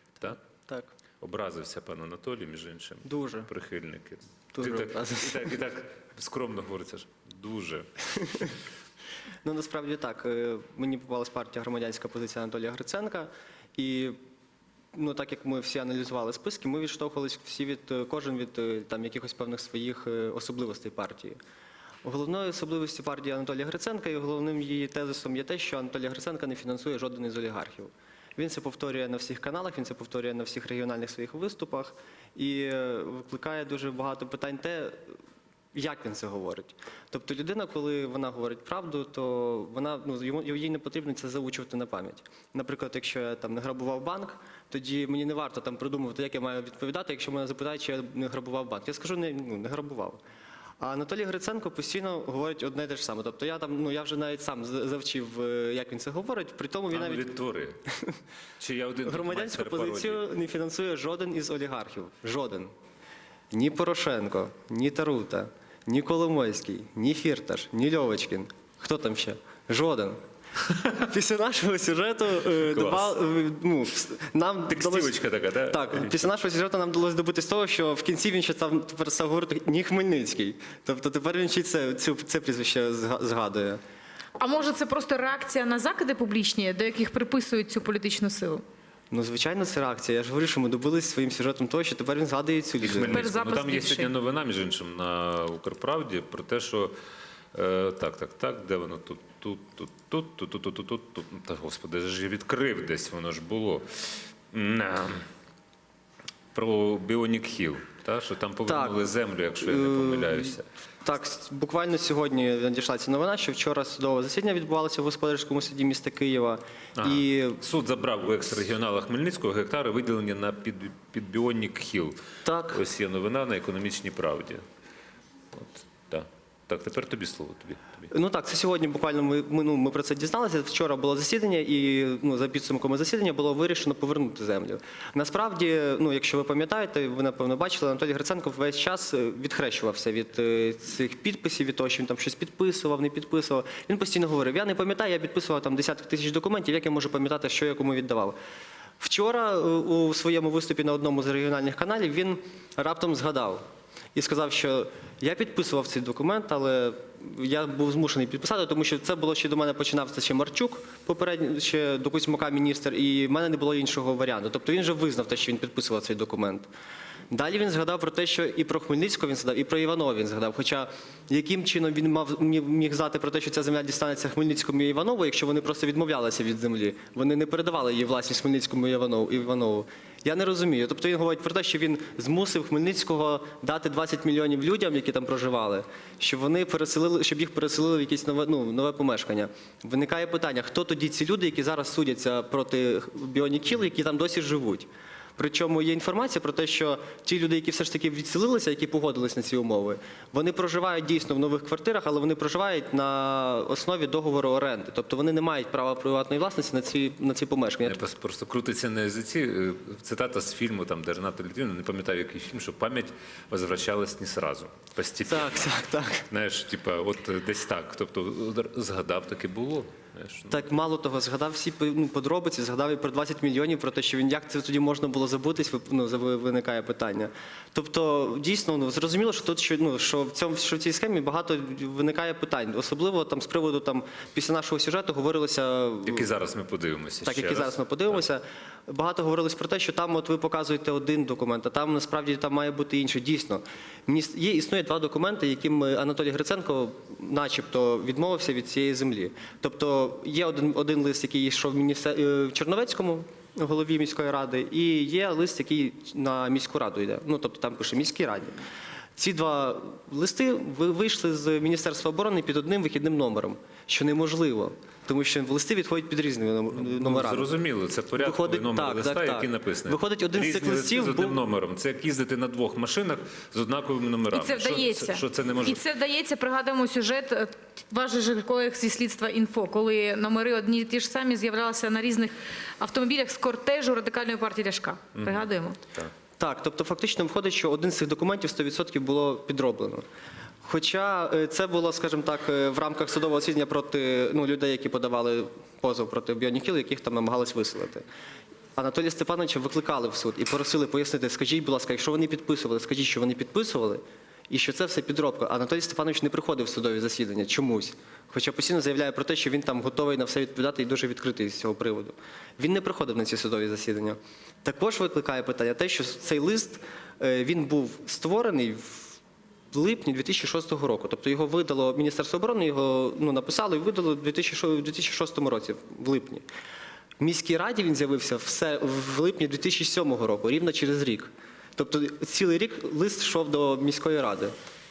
Так? Так, Образився пан Анатолій, між іншим. дуже. Прихильники. Дуже Ти так, і, так, і так скромно говориться ж. Дуже. Ну насправді так. Мені попалась партія громадянська позиція Анатолія Гриценка. І ну, так як ми всі аналізували списки, ми відштовхувалися всі від е, кожен від е, там якихось певних своїх е, особливостей партії. Головною особливістю партії Анатолія Гриценка і головним її тезисом є те, що Анатолій Гриценка не фінансує жоден із олігархів. Він це повторює на всіх каналах, він це повторює на всіх регіональних своїх виступах і викликає дуже багато питань те, як він це говорить. Тобто людина, коли вона говорить правду, то вона ну йому їй не потрібно це заучувати на пам'ять. Наприклад, якщо я там не грабував банк, тоді мені не варто там придумувати, як я маю відповідати, якщо мене запитають, чи я не грабував банк. Я скажу, не, ну, не грабував. А Анатолій Гриценко постійно говорить одне і те ж саме. Тобто я там, ну я вже навіть сам завчив, е, як він це говорить. При тому він навіть відтвори. Чи я один громадянську пародії? позицію не фінансує жоден із олігархів. Жоден. Ні Порошенко, ні Тарута, ні Коломойський, ні Фірташ, ні Льовочкін. Хто там ще? Жоден. Після нашого сюжету е, Клас. добав- е, ну, вс- нам Текстівочка така, так? так, після нашого сюжету нам вдалося добитися того, що в кінці він ще став тепер став говорити ні Хмельницький. Тобто тепер він ще це, цю, це прізвище зга- згадує. А може це просто реакція на закиди публічні, до яких приписують цю політичну силу? Ну, звичайно, це реакція. Я ж говорю, що ми добились своїм сюжетом того, що тепер він згадує цю людину. Хмельницькому. Ну, запис там є більший. сьогодні новина, між іншим, на Укрправді про те, що е, так, так, так, де воно тут, тут, тут, тут, тут, тут, тут, тут, тут, тут. Та господи, я ж відкрив десь, воно ж було. М, а, Про Біонік Хіл, та, що там повернули землю, якщо я не Е, помиляюся. Так, буквально сьогодні надійшла ця новина, що вчора судове засідання відбувалося в господарському суді міста Києва. Ага. І Суд забрав у екс-регіонала Хмельницького гектари, виділені на під, підбіонік Хіл. так, Ось є новина на економічній правді. Так. тепер тобі слово. Тобі, тобі. ну так, це сьогодні буквально ми, ми, ну, ми про це дізналися. Вчора було засідання, і ну, за підсумками засідання було вирішено повернути землю. Насправді, ну, якщо ви пам'ятаєте, ви напевно бачили, Анатолій Гриценко весь час е, відхрещувався від е, цих підписів, від того, що він там щось підписував, не підписував. Він постійно говорив: я не пам'ятаю, я підписував там десятки тисяч документів, як я можу пам'ятати, що я кому віддавав. Вчора е, у своєму виступі на одному з регіональних каналів він раптом згадав і сказав, що я підписував цей документ, але я був змушений підписати, тому що це було ще до мене починав це ще Марчук, попередньо ще до Кузьмака міністр, і в мене не було іншого варіанту. Тобто він вже визнав те, що він підписував цей документ. Далі він згадав про те, що і про Хмельницького він згадав, і про Іванова він згадав. Хоча яким чином він мав міг знати про те, що ця земля дістанеться Хмельницькому і Іванову, якщо вони просто відмовлялися від землі, вони не передавали її власність Хмельницькому і. Іванову. Я не розумію. Тобто він говорить про те, що він змусив Хмельницького дати 20 мільйонів людям, які там проживали, щоб вони переселили, щоб їх переселили в якесь нове, ну, нове помешкання. Виникає питання: хто тоді ці люди, які зараз судяться проти біонікіл, які там досі живуть? Причому є інформація про те, що ті люди, які все ж таки відселилися, які погодились на ці умови, вони проживають дійсно в нових квартирах, але вони проживають на основі договору оренди. Тобто вони не мають права приватної власності на ці на ці помешкання. Я просто- просто крутиться на язиці. е, Цитата з фільму, там, де Рената Літвіна, не пам'ятаю, який фільм, що пам'ять возвращалась не сразу. Постепенно. Так, так, так. Знаєш, типа, от е, десь так. Тобто згадав, таке було. Знаєш, ну. Так, мало того, згадав всі ну, подробиці, згадав і про 20 мільйонів, про те, що він як це тоді можна було забутись, ну, виникає питання. Тобто, дійсно, ну, зрозуміло, що тут що, ну, що в цьому що в цій схемі багато виникає питань. Особливо там з приводу там після нашого сюжету говорилося Які зараз ми подивимося. так, ще які раз. зараз ми подивимося. Багато говорилось про те, що там от ви показуєте один документ, а там насправді там має бути інший. Дійсно, є існує два документи, яким е, Анатолій Гриценко, начебто, відмовився від цієї землі. Тобто є один, один лист, який йшов в міністер... е, в Черновецькому. Голові міської ради, і є лист, який на міську раду йде. Ну тобто там пише міській раді. Ці два листи ви- вийшли з Міністерства оборони під одним вихідним номером, що неможливо, тому що листи відходять під різними ном- номерами. Ну, Зрозуміло, це порядковий Виходить- номер так, листа, так, так. який написаний. Виходить, один з цих листів з одним був- номером. Це як їздити на двох машинах з однаковими І номерами. це вдається. Що, що це І це вдається. Пригадуємо сюжет е, колег зі слідства інфо, коли номери одні ті ж самі з'являлися на різних автомобілях з кортежу радикальної партії Ляшка. Пригадуємо. Так. Так, тобто фактично виходить, що один з цих документів 100% було підроблено. Хоча е, це було, скажімо так, е, в рамках судового засідання проти ну, людей, які подавали позов проти Біонікіл, яких там намагались виселити. Анатолія Степановича викликали в суд і просили пояснити, скажіть, будь ласка, якщо вони підписували, скажіть, що вони підписували, і що це все підробка. Анатолій Степанович не приходив в судові засідання чомусь. Хоча постійно заявляє про те, що він там готовий на все відповідати і дуже відкритий з цього приводу. Він не приходив на ці судові засідання. Також викликає питання те, що цей лист е, він був створений в липні 2006 року. Тобто його видало Міністерство оборони, його ну, написали і видало у 2006 році, в липні. В міській раді він з'явився в липні 2007 року, рівно через рік. Тобто цілий рік лист йшов до міської ради.